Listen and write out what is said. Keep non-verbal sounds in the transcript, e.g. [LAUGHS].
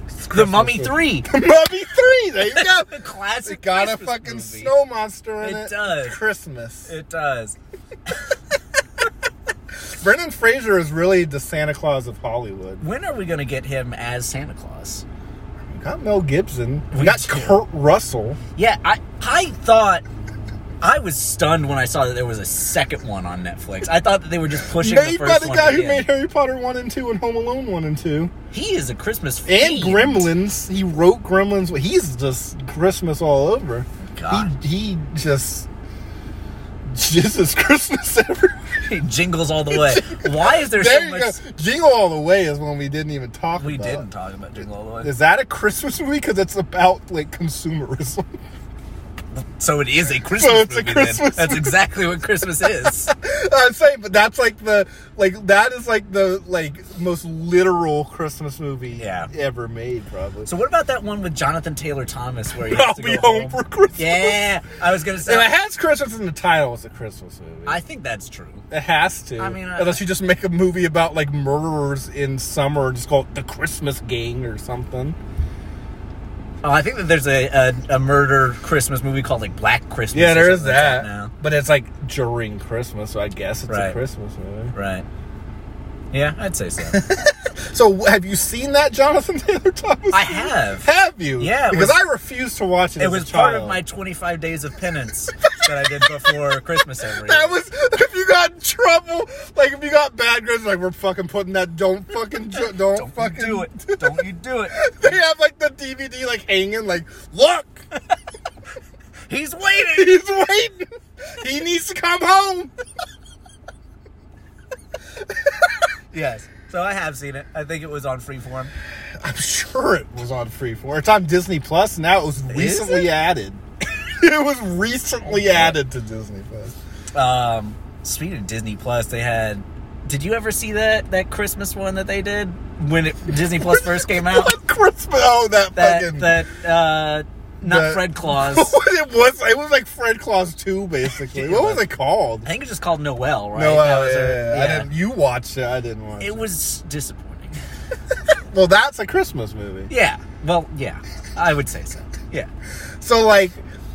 The Mummy Three. Mummy 3! There you go! the classic. It got Christmas a fucking movie. snow monster in It it. does. Christmas. It does. Brendan Fraser is really the Santa Claus of Hollywood. When are we gonna get him as Santa Claus? We got Mel Gibson. We, We got do. Kurt Russell. Yeah, I I thought I was stunned when I saw that there was a second one on Netflix. I thought that they were just pushing the Made first by the one. guy who in. made Harry Potter 1 and 2 and Home Alone 1 and 2. He is a Christmas And fiend. Gremlins. He wrote Gremlins. He's just Christmas all over. God. He, he just. Just as [LAUGHS] Christmas ever. [LAUGHS] He jingles all the way. Why is there, [LAUGHS] There so you much? go. Jingle All the Way is one we didn't even talk We about. didn't talk about jingle all the way. Is that a Christmas movie? Because it's about like consumerism. [LAUGHS] So it is a Christmas. it's a movie, Christmas Then. That's movie. exactly what Christmas is. I'm saying, but that's like the like that is like the like most literal Christmas movie Yeah. ever made, probably. So what about that one with Jonathan Taylor Thomas where you I'll have to be go home, home? for Christmas. Yeah, I was gonna If it say. has Christmas in the title, it's a Christmas movie. I think that's true. it has to. I mean, uh, I- unless you just make a movie about like murderers in summer, just called the Christmas Gang or something. Oh, I think that there's a, a, a murder Christmas movie called like Black Christmas. Yeah, or there is something like that. now. But it's like during Christmas, so I guess it's Right. a Christmas movie. Right. Yeah, [LAUGHS] I'd say so. So have you seen that Jonathan [LAUGHS] Taylor Thomas? I have. Have you? Yeah, it Because was- I refused to watch it. It as was a part of child. my 25 days of penance that I did before Christmas every [LAUGHS] year. That was if you got in trouble, like if you got bad grades, like we're fucking putting that. Don't fucking ju- don't, Don't you fucking do it. Don't you do it. [LAUGHS] They have like the DVD like hanging, like look, He's waiting. he's waiting. He needs to come home. Yes. So I have seen it. I think it was on Freeform. I'm sure it was on Freeform. It's on Disney Plus now. It was recently it? added. [LAUGHS] it was recently added to Disney Plus. Um, speaking of Disney Plus, they had. Did you ever see that that Christmas one that they did when it, Disney Plus first [LAUGHS] came out? What Christmas? Oh, that, That fucking. that uh, not That- Fred Claus. [LAUGHS] it was it was like Fred Claus 2, basically. Yeah, what was but- it called? I think it's just called Noel, right? No, That uh, was yeah, her- yeah, yeah. I didn't. You watched it. I didn't watch it. It was disappointing. Well, that's a Christmas movie. Yeah. Well, yeah. I would say so. Yeah. So, like,